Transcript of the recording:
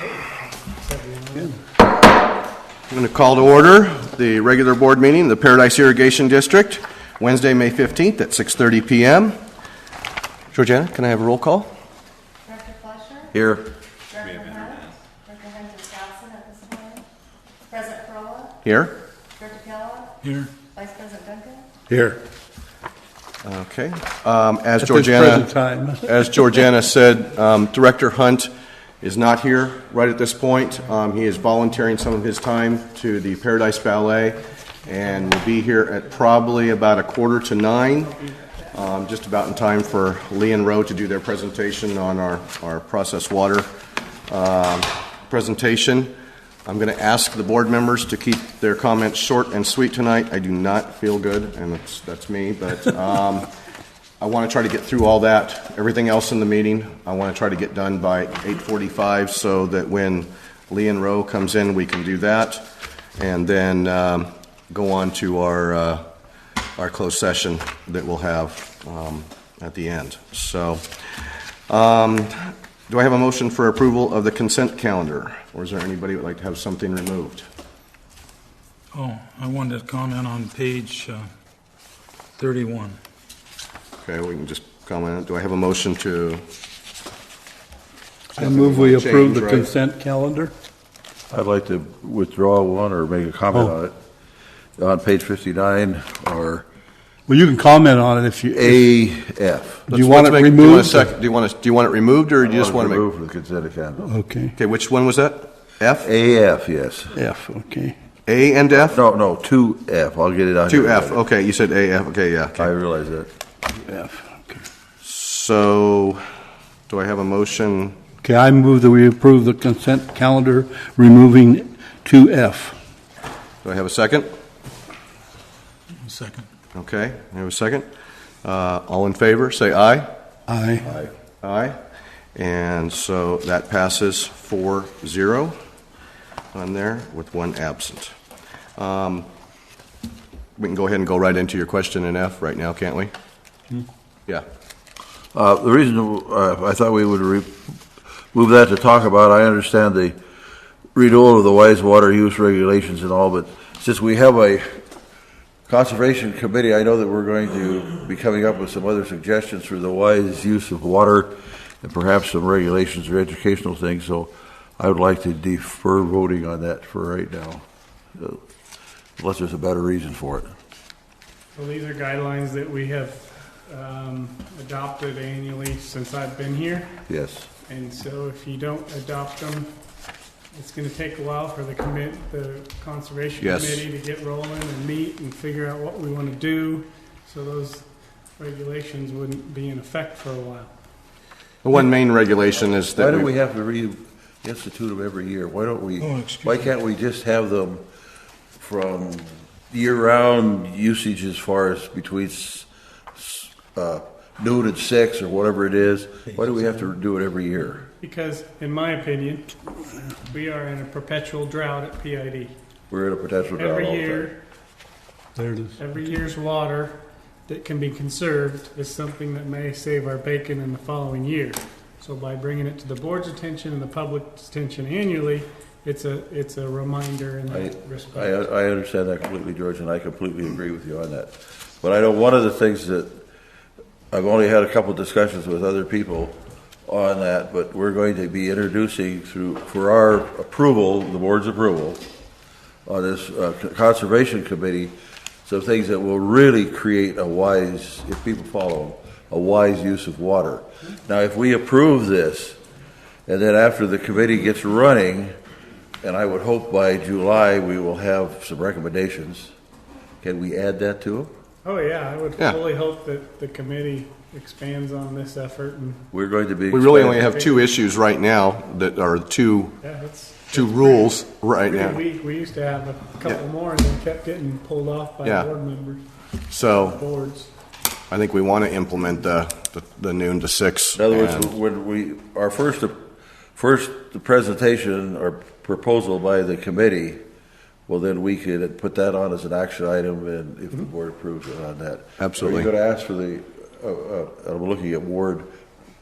I'm going to call to order the regular board meeting, of the Paradise Irrigation District, Wednesday, May 15th at 6:30 PM. Georgiana, can I have a roll call? Director Fleischer? Here. Director Hunt? Director Hunter Johnson at this time? President Corolla? Here? Director Kellogg? Here. Vice President Duncan? Here. Okay. Um, As At this Georgiana... present time. As Georgiana said, um, Director Hunt is not here right at this point. Um, He is volunteering some of his time to the Paradise Ballet and will be here at probably about a quarter to nine, um, just about in time for Lee and Rowe to do their presentation on our our processed water um, presentation. I'm going to ask the board members to keep their comments short and sweet tonight. I do not feel good, and that's- that's me, but um, I want to try to get through all that, everything else in the meeting. I want to try to get done by 8:45 so that when Lee and Rowe comes in, we can do that, and then um, go on to our, uh, our closed session that we'll have um, at the end. So, um, do I have a motion for approval of the consent calendar? Or is there anybody who would like to have something removed? Oh, I wanted to comment on page uh, 31. Okay, we can just comment. Do I have a motion to, I move we Nothing approve the will change, consent calendar. I'd like to withdraw one or make a comment Oh. on it. On page 59 or Well, you can comment on it if you, if- AF. do Let's- you want let's make- do you want a it removed? sec- Do you want it, do you want it removed, Oh, or do you just want to make? Oh. Remove the consent agenda. Okay, Okay, which one was that? F? AF, yes. F, okay. A and F? No, no, 2F. I'll get it out. here. Two F, okay, you said A, F, okay, yeah. I okay. realize that. F, okay. So, do I have a motion? Okay, I move that we approve the consent calendar removing 2F. Do I have a second? One second. Okay, I have a second. Uh, All in favor, say aye. Aye. Aye. And so that passes 4-0 on there with one absent. Um, We can go ahead and go right into your question in F right now, can't we? Yeah. Uh, The reason uh, I thought we would re- move that to talk about, I understand the renewal of the wise water use regulations and all, but since we have a conservation committee, I know that we're going to be coming up with some other suggestions for the wise use of water and perhaps some regulations or educational things, so I would like to defer voting on that for right now, uh, unless there's a better reason for it. Well, these are guidelines that we have um, adopted annually since I've been here, Yes. and so if you don't adopt them, it's going to take a while for the commit, the conservation Yes. committee to get rolling and meet and figure out what we want to do, so those regulations wouldn't be in effect for a while. The one main regulation is Why that do we we have to reinstitute them every year? Why don't we, Oh, excuse why can't we just have them from year-round usage as far as between s- s- uh, noon and six or whatever it is? Why do we have to do it every year? Because, in my opinion, we are in a perpetual drought at PID. We're in a potential drought Every all the year, time. There it is. Every year's water that can be conserved is something that may save our bacon in the following year. So by bringing it to the board's attention and the public's attention annually, it's a, it's a reminder in that I, uh, respect. I understand that completely, George, and I completely agree with you on that. But I know one of the things that, I've only had a couple discussions with other people on that, but we're going to be introducing through, for our approval, the board's approval, on this uh, Conservation Committee, some things that will really create a wise, if people follow them, a wise use of water. Now, if we approve this, and then after the committee gets running, and I would hope by July, we will have some recommendations. Can we add that to them? Oh, yeah, I would Yeah. fully hope that the committee expands on this effort and, We're going to be. we really only have two issues right now that are two, yeah, it's. two rules right now. We, we used to have a couple Yeah. more and they kept getting pulled off by Yeah. board members, So boards. I think we want to implement the, the- the noon to six. In other words, and- when we, our first, first presentation or proposal by the committee, well, then we could put that on as an action item and if the board approves it on that. Mm-hmm. Absolutely. Are you going to ask for the, uh, uh, I'm looking at Ward,